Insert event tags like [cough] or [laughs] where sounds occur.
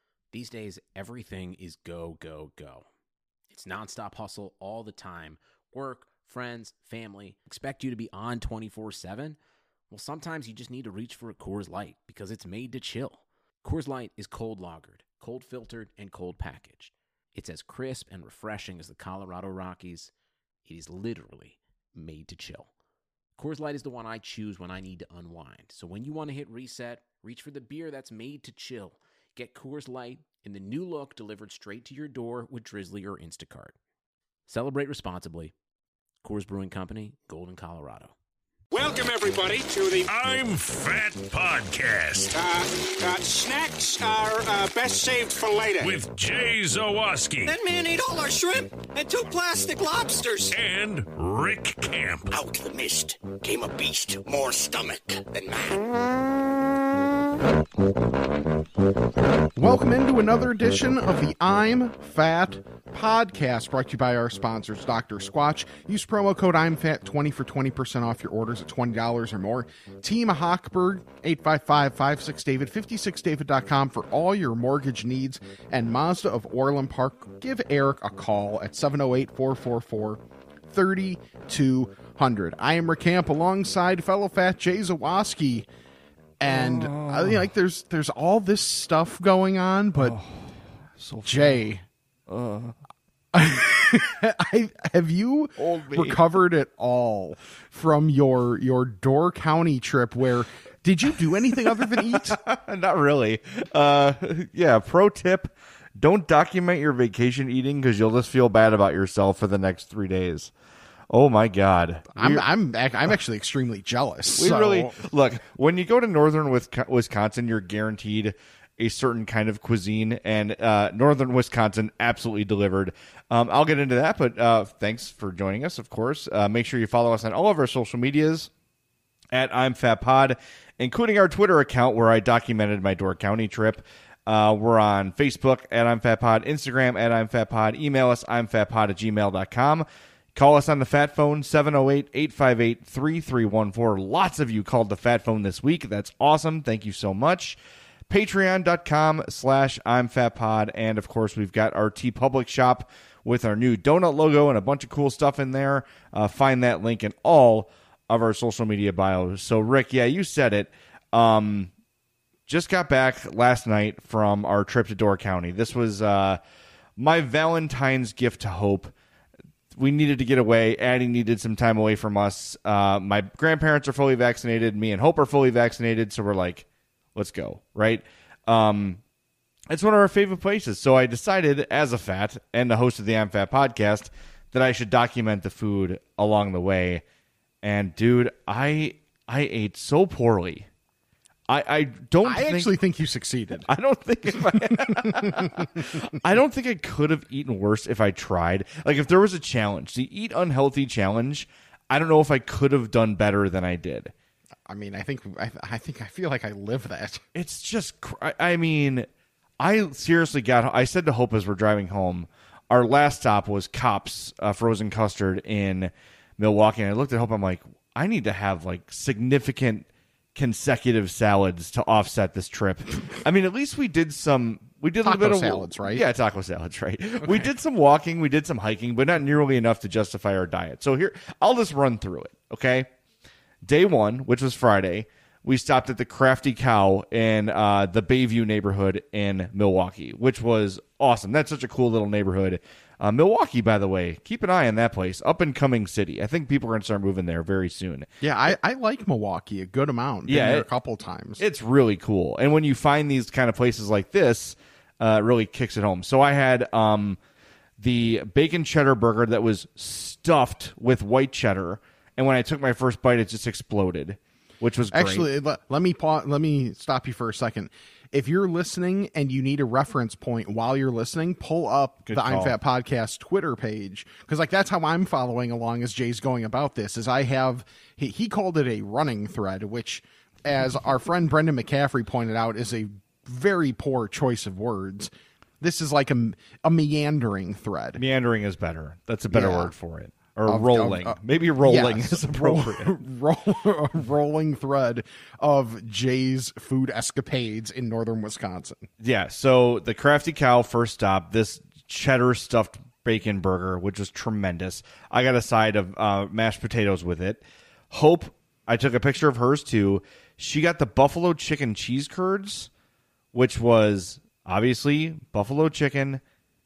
These days, everything is go, go, go. It's nonstop hustle all the time. Work, friends, family expect you to be on 24 7. Well, sometimes you just need to reach for a Coors Light because it's made to chill. Coors Light is cold lagered, cold filtered, and cold packaged. It's as crisp and refreshing as the Colorado Rockies. It is literally made to chill. Coors Light is the one I choose when I need to unwind. So when you want to hit reset, reach for the beer that's made to chill. Get Coors Light in the new look delivered straight to your door with Drizly or Instacart. Celebrate responsibly. Coors Brewing Company, Golden, Colorado. Welcome, everybody, to the I'm Fat Podcast uh, uh, snacks are uh, best saved for later. with Jay Zawaski That man ate all our shrimp and two plastic lobsters. and Rick Camp. Out of the mist came a beast more stomach than man. Welcome into another edition of the I'm Fat podcast brought to you by our sponsors, Dr. Squatch. Use promo code I'm Fat 20 for 20% off your orders at $20 or more. Team Hochberg, 855 56 David, 56david.com for all your mortgage needs. And Mazda of Orland Park, give Eric a call at 708 444 3200. I am Rick Camp alongside fellow fat Jay Zawaski. And I mean, like there's there's all this stuff going on, but so Jay, [laughs] I, have you recovered at all from your your Door County trip? Where did you do anything other than eat? [laughs] Not really. Uh, yeah. Pro tip: Don't document your vacation eating because you'll just feel bad about yourself for the next three days. Oh my god! I'm We- I'm I'm actually extremely jealous. we so- really look when you go to northern Wisco- Wisconsin, you're guaranteed a certain kind of cuisine, and uh, northern Wisconsin absolutely delivered. Um, I'll get into that, but uh, thanks for joining us. Of course, uh, make sure you follow us on all of our social medias at I'm Fat Pod, including our Twitter account where I documented my Door County trip. Uh, we're on Facebook at I'm Fat Pod, Instagram at I'm Fat Pod, email us I'm Fat Pod at gmail.com. Call us on the Fat Phone 708 858 3314. Lots of you called the Fat Phone this week. That's awesome. Thank you so much. Patreon.com slash I'm Fat Pod. And of course, we've got our TeePublic shop with our new donut logo and a bunch of cool stuff in there. Uh, find that link in all of our social media bios. So, Rick, yeah, you said it. Um, just got back last night from our trip to Door County. This was uh, my Valentine's gift to Hope. We needed to get away. Addie needed some time away from us. Uh, my grandparents are fully vaccinated. Me and Hope are fully vaccinated. So we're like, let's go, right? Um, it's one of our favorite places. So I decided, as a fat and the host of the I'm Fat podcast, that I should document the food along the way. And dude, I I ate so poorly. I I don't. I think, actually think you succeeded. [laughs] I don't think I, I don't think I could have eaten worse if I tried. Like if there was a challenge, the eat unhealthy challenge, I don't know if I could have done better than I did. I mean, I think I, I think I feel like I live that. [laughs] It's just I I mean, I seriously got I said to Hope as we're driving home, our last stop was Kopp's uh, frozen custard in Milwaukee and I looked at Hope I'm like, I need to have like significant consecutive salads to offset this trip. I mean, at least we did some we did a Taco little bit of salads, right? Yeah, taco salads, right? [laughs] We did some walking, we did some hiking, but not nearly enough to justify our diet. So here, I'll just run through it, okay? Day one, which was Friday, we stopped at the Crafty Cow in uh, the Bayview neighborhood in Milwaukee, which was awesome. That's such a cool little neighborhood. Uh, Milwaukee, by the way, keep an eye on that place. Up and coming city. I think people are going to start moving there very soon. Yeah, I, I like Milwaukee a good amount. Been Yeah, there it- a couple times. It's really cool. And when you find these kind of places like this, uh, it really kicks it home. So I had um, the bacon cheddar burger that was stuffed with white cheddar, and when I took my first bite, it just exploded, which was great. Actually, let, let me pause, let me stop you for a second. If you're listening and you need a reference point while you're listening, pull up Good the I'm. Fat Podcast Twitter page because like that's how I'm following along as Jay's going about this. Is I have he, he called it a running thread, which, as our friend Brendan McCaffrey pointed out, is a very poor choice of words. This is like a, a meandering thread. meandering is better. That's a better Yeah. word for it. Or Of- rolling. of- uh, Maybe rolling yes, is appropriate. [laughs] roll, rolling thread of Jay's food escapades in northern Wisconsin. Yeah, so the Crafty Cow first stop, this cheddar stuffed bacon burger, which was tremendous. I got a side of uh, mashed potatoes with it. Hope, I took a picture of hers too. She got the buffalo chicken cheese curds, which was obviously buffalo chicken,